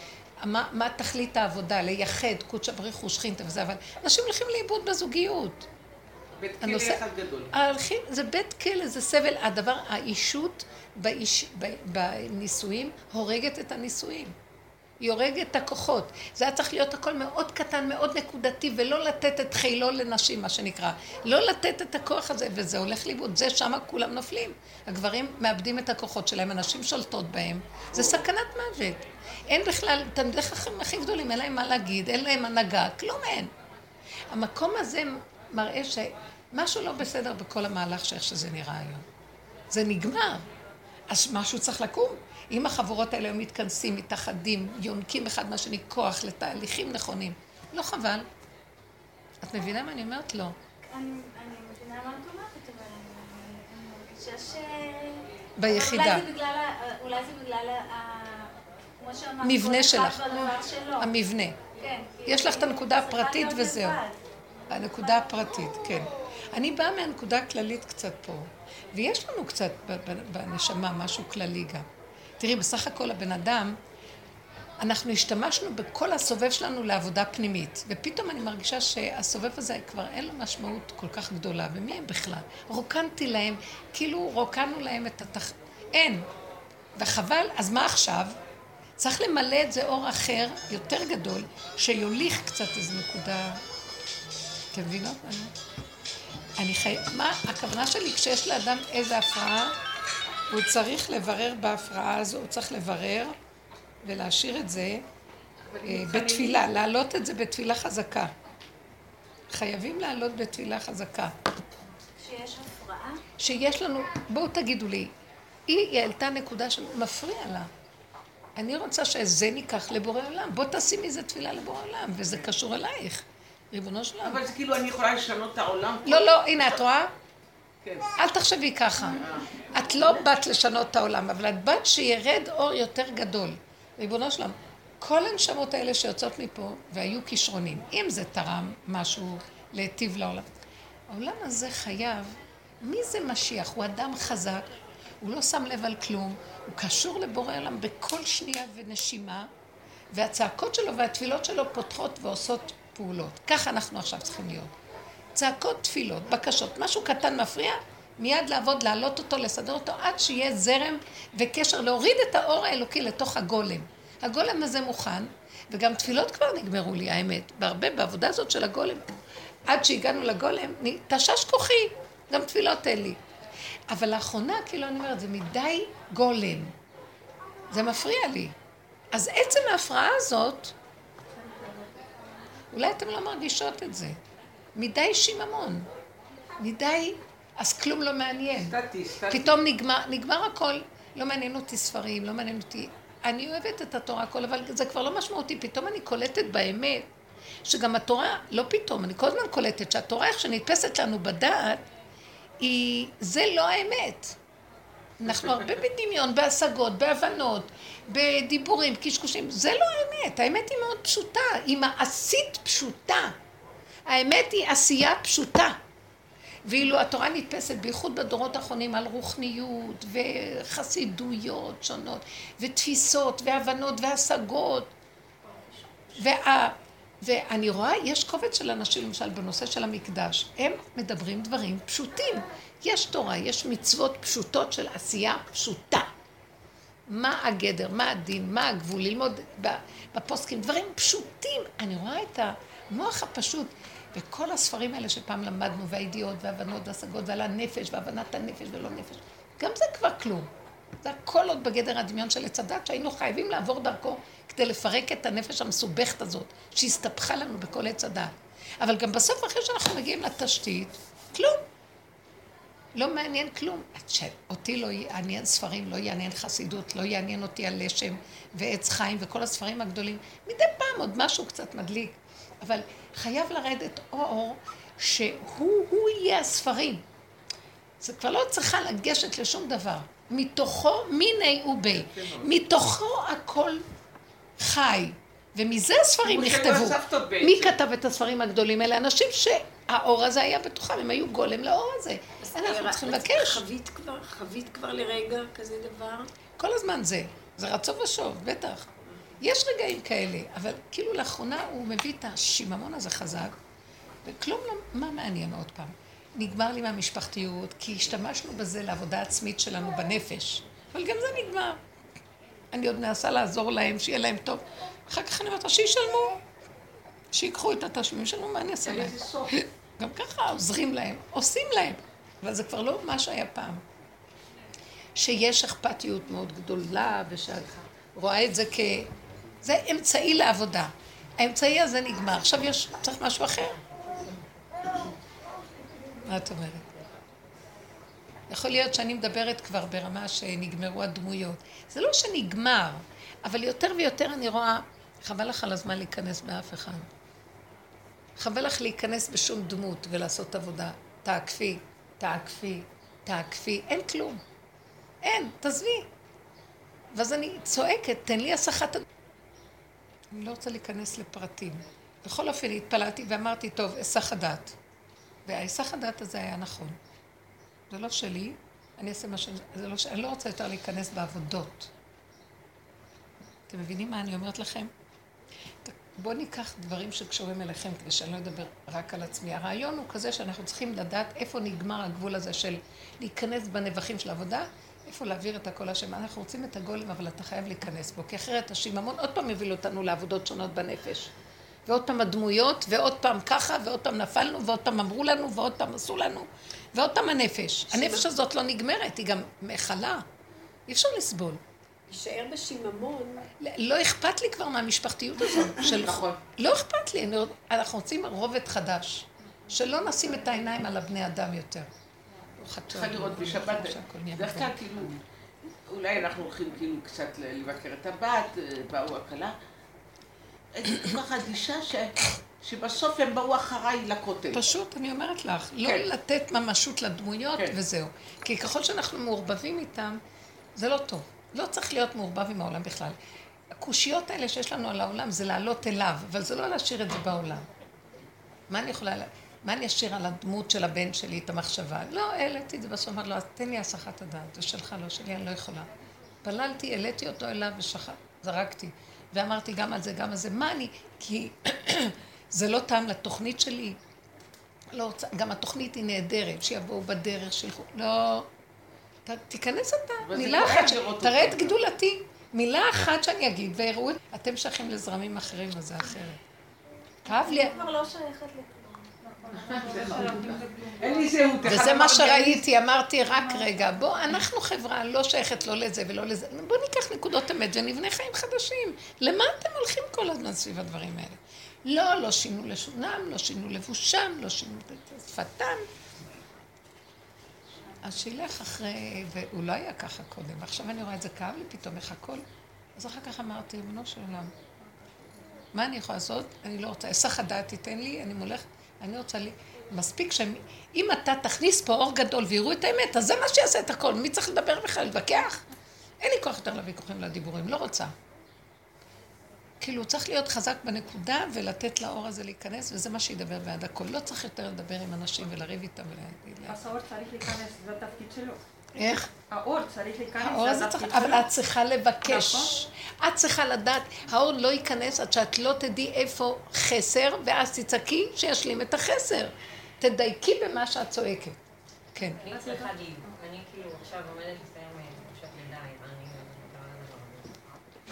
מה, מה תכלית העבודה, לייחד, קודשא בריך ושכינתא וזה, אבל אנשים הולכים לאיבוד בזוגיות. בית כלא הנושא- אחד גדול. ההולכים, זה בית כלא, זה סבל. הדבר, האישות באיש, ב, בנישואים הורגת את הנישואים. היא הורגת את הכוחות. זה היה צריך להיות הכל מאוד קטן, מאוד נקודתי, ולא לתת את חילו לנשים, מה שנקרא. לא לתת את הכוח הזה, וזה הולך לאיבוד. זה שמה כולם נופלים. הגברים מאבדים את הכוחות שלהם, הנשים שולטות בהם. זה סכנת מוות. אין בכלל, תלמידי חכמים הכי גדולים, אין להם מה להגיד, אין להם הנהגה, כלום אין. המקום הזה מראה שמשהו לא בסדר בכל המהלך שאיך שזה נראה היום. זה נגמר. אז משהו צריך לקום. אם החבורות האלה היו מתכנסים, מתאחדים, יונקים אחד מהשני כוח לתהליכים נכונים, לא חבל. את מבינה מה אני אומרת? לא. אני מבינה מה את אומרת, אבל אני מרגישה ש... ביחידה. אולי זה בגלל. כמו שאמרת, מבנה שלך. המבנה. כן, יש לך את הנקודה הפרטית וזהו. הנקודה הפרטית, כן. אני באה מהנקודה הכללית קצת פה, ויש לנו קצת בנשמה משהו כללי גם. תראי, בסך הכל הבן אדם, אנחנו השתמשנו בכל הסובב שלנו לעבודה פנימית, ופתאום אני מרגישה שהסובב הזה כבר אין לו משמעות כל כך גדולה, ומי הם בכלל? רוקנתי להם, כאילו רוקנו להם את התח... אין. וחבל, אז מה עכשיו? צריך למלא את זה אור אחר, יותר גדול, שיוליך קצת איזו נקודה... אתם מבינות? אני חי... מה הכוונה שלי כשיש לאדם איזו הפרעה, הוא צריך לברר בהפרעה הזו, הוא צריך לברר ולהשאיר את זה אה, בתפילה, להעלות את זה בתפילה חזקה. חייבים להעלות בתפילה חזקה. הפרעה, שיש לנו, בואו תגידו לי, היא העלתה נקודה שמפריע לה. אני רוצה שזה ניקח לבורא עולם. בוא תעשי מזה תפילה לבורא עולם, וזה קשור אלייך, ריבונו של עולם. אבל זה כאילו אני יכולה לשנות את העולם. לא, לא, הנה, את רואה? כן. אל תחשבי ככה. את לא באת לשנות את העולם, אבל את באת שירד אור יותר גדול. ריבונו שלם, כל הנשמות האלה שיוצאות מפה, והיו כישרונים, אם זה תרם משהו להיטיב לעולם. העולם הזה חייב, מי זה משיח? הוא אדם חזק, הוא לא שם לב על כלום, הוא קשור לבורא עולם בכל שנייה ונשימה, והצעקות שלו והתפילות שלו פותחות ועושות פעולות. ככה אנחנו עכשיו צריכים להיות. צעקות, תפילות, בקשות, משהו קטן מפריע, מיד לעבוד, להעלות אותו, לסדר אותו, עד שיהיה זרם וקשר, להוריד את האור האלוקי לתוך הגולם. הגולם הזה מוכן, וגם תפילות כבר נגמרו לי, האמת. בהרבה, בעבודה הזאת של הגולם, עד שהגענו לגולם, תשש כוחי, גם תפילות אין לי. אבל לאחרונה, כאילו, אני אומרת, זה מדי גולם. זה מפריע לי. אז עצם ההפרעה הזאת, אולי אתן לא מרגישות את זה. מדי שיממון. מדי, אז כלום לא מעניין. סטטי, סטטי. פתאום נגמר, נגמר הכל. לא מעניין אותי ספרים, לא מעניין אותי... אני אוהבת את התורה הכל, אבל זה כבר לא משמעותי. פתאום אני קולטת באמת, שגם התורה, לא פתאום, אני כל הזמן קולטת שהתורה, איך שנתפסת לנו בדעת, היא... זה לא האמת. אנחנו הרבה בדמיון, בהשגות, בהבנות, בדיבורים, קשקושים. זה לא האמת. האמת היא מאוד פשוטה. היא מעשית פשוטה. האמת היא עשייה פשוטה. ואילו התורה נתפסת, בייחוד בדורות האחרונים, על רוחניות וחסידויות שונות, ותפיסות, והבנות, והשגות. וה... ואני רואה, יש קובץ של אנשים, למשל, בנושא של המקדש. הם מדברים דברים פשוטים. יש תורה, יש מצוות פשוטות של עשייה פשוטה. מה הגדר, מה הדין, מה הגבול, ללמוד בפוסקים, דברים פשוטים. אני רואה את המוח הפשוט. וכל הספרים האלה שפעם למדנו, והידיעות, והבנות, והשגות, ועל הנפש, והבנת הנפש ולא נפש, גם זה כבר כלום. זה הכל עוד בגדר הדמיון של עץ הדת, שהיינו חייבים לעבור דרכו כדי לפרק את הנפש המסובכת הזאת, שהסתבכה לנו בכל עץ הדת. אבל גם בסוף, אחרי שאנחנו מגיעים לתשתית, כלום. לא מעניין כלום. אותי לא יעניין ספרים, לא יעניין חסידות, לא יעניין אותי הלשם ועץ חיים וכל הספרים הגדולים. מדי פעם עוד משהו קצת מדליק. אבל חייב לרדת אור שהוא יהיה הספרים. זה כבר לא צריכה לגשת לשום דבר. מתוכו מיני ובי. מתוכו הכל חי. ומזה הספרים נכתבו. מי כתב את הספרים הגדולים האלה? אנשים שהאור הזה היה בתוכם, הם היו גולם לאור הזה. אנחנו צריכים לבקש. חווית כבר, חווית כבר לרגע כזה דבר? כל הזמן זה. זה רצון ושוב, בטח. יש רגעים כאלה, אבל כאילו לאחרונה הוא מביא את השיממון הזה חזק, וכלום לא, מה מעניין עוד פעם? נגמר לי מהמשפחתיות, כי השתמשנו בזה לעבודה עצמית שלנו בנפש, אבל גם זה נגמר. אני עוד מנסה לעזור להם, שיהיה להם טוב. אחר כך אני אומרת, שישלמו, שיקחו את התשלומים שלנו, מה אני אעשה להם? גם ככה עוזרים להם, עושים להם, אבל זה כבר לא מה שהיה פעם. שיש אכפתיות מאוד גדולה, ושאת רואה את זה כ... זה אמצעי לעבודה. האמצעי הזה נגמר, עכשיו יש, צריך משהו אחר. מה את אומרת? יכול להיות שאני מדברת כבר ברמה שנגמרו הדמויות. זה לא שנגמר, אבל יותר ויותר אני רואה, חבל לך על הזמן להיכנס באף אחד. חבל לך להיכנס בשום דמות ולעשות עבודה. תעקפי, תעקפי, תעקפי, אין כלום. אין, תעזבי. ואז אני צועקת, תן לי הסחת... אני לא רוצה להיכנס לפרטים. בכל אופן התפללתי ואמרתי, טוב, היסח הדעת. וההיסח הדעת הזה היה נכון. זה לא שלי, אני אעשה מה ש... זה לא ש... אני לא רוצה יותר להיכנס בעבודות. אתם מבינים מה אני אומרת לכם? בואו ניקח דברים שקשורים אליכם, כדי שאני לא אדבר רק על עצמי. הרעיון הוא כזה שאנחנו צריכים לדעת איפה נגמר הגבול הזה של להיכנס בנבחים של עבודה, איפה להעביר את הכל השם. אנחנו רוצים את הגולם, אבל אתה חייב להיכנס בו, כי אחרת השיממון עוד פעם יביא אותנו לעבודות שונות בנפש. ועוד פעם הדמויות, ועוד פעם ככה, ועוד פעם נפלנו, ועוד פעם אמרו לנו, ועוד פעם עשו לנו, ועוד פעם הנפש. הנפש הזאת לא נגמרת, היא גם מכלה. אי אפשר לסבול. להישאר בשיממון. לא אכפת לי כבר מהמשפחתיות הזאת. של... נכון. לא אכפת לי. אנחנו רוצים רובד חדש. שלא נשים את העיניים על הבני אדם יותר. צריכה לראות בשבת, דווקא נכון. כאילו, אולי אנחנו הולכים כאילו קצת לבקר את הבת, אה, באו הכלה. כל כך אדישה ש... שבסוף הם באו אחריי לכותל. פשוט, אני אומרת לך, לא כן. לתת ממשות לדמויות כן. וזהו. כי ככל שאנחנו מעורבבים איתם, זה לא טוב. לא צריך להיות מעורבב עם העולם בכלל. הקושיות האלה שיש לנו על העולם זה לעלות אליו, אבל זה לא להשאיר את זה בעולם. מה אני יכולה, לה- מה אני אשאיר על הדמות של הבן שלי, את המחשבה? לא, העליתי את זה בסוף, אמרתי לו, אז תן לי הסחת הדעת, זה שלך, לא שלי, אני לא יכולה. פללתי, העליתי אותו אליו ושחט, זרקתי. ואמרתי גם על זה, גם על זה, מה אני, כי זה לא טעם לתוכנית שלי. לא רוצה, גם התוכנית היא נהדרת, שיבואו בדרך, שילכו, לא... תיכנס אתה, מילה כואב אחת, תראה. את גדולתי. מילה אחת שאני אגיד, ויראו את... אתם שייכים לזרמים אחרים, אז זה אחרת. כאב לי, אני כבר לא שייכת לכלום. אין לי זהות. אחד וזה מה שראיתי, אמרתי, רק רגע, בוא, אנחנו חברה לא שייכת לא לזה ולא לזה, בוא ניקח נקודות אמת ונבנה חיים חדשים. למה אתם הולכים כל הזמן סביב הדברים האלה? לא, לא שינו לשונם, לא שינו לבושם, לא שינו את שפתם. אז שילך אחרי, והוא לא היה ככה קודם, ועכשיו אני רואה את זה כאב לי פתאום, איך הכל. אז אחר כך אמרתי, ריבונו של עולם, מה אני יכולה לעשות? אני לא רוצה, היסח הדעת תיתן לי, אני מולך, אני רוצה לי, מספיק שהם, אם אתה תכניס פה אור גדול ויראו את האמת, אז זה מה שיעשה את הכל, מי צריך לדבר בכלל, להתווכח? אין לי כוח יותר לוויכוחים ולדיבורים, לא רוצה. כאילו, צריך להיות חזק בנקודה ולתת לאור הזה להיכנס, וזה מה שידבר בעד הכל. לא צריך יותר לדבר עם אנשים ולריב איתם ולהגיד להם. אז האור צריך להיכנס, זה התפקיד שלו. איך? האור צריך להיכנס, האור הזה זה צריך, אבל. את צריכה לבקש. את צריכה לדעת, האור לא ייכנס עד שאת לא תדעי איפה חסר, ואז תצעקי שישלים את החסר. תדייקי במה שאת צועקת. כן. אני צריכה דיוק. אני כאילו עכשיו עומדת לסיים אה, חופשת לידה עם אני אה,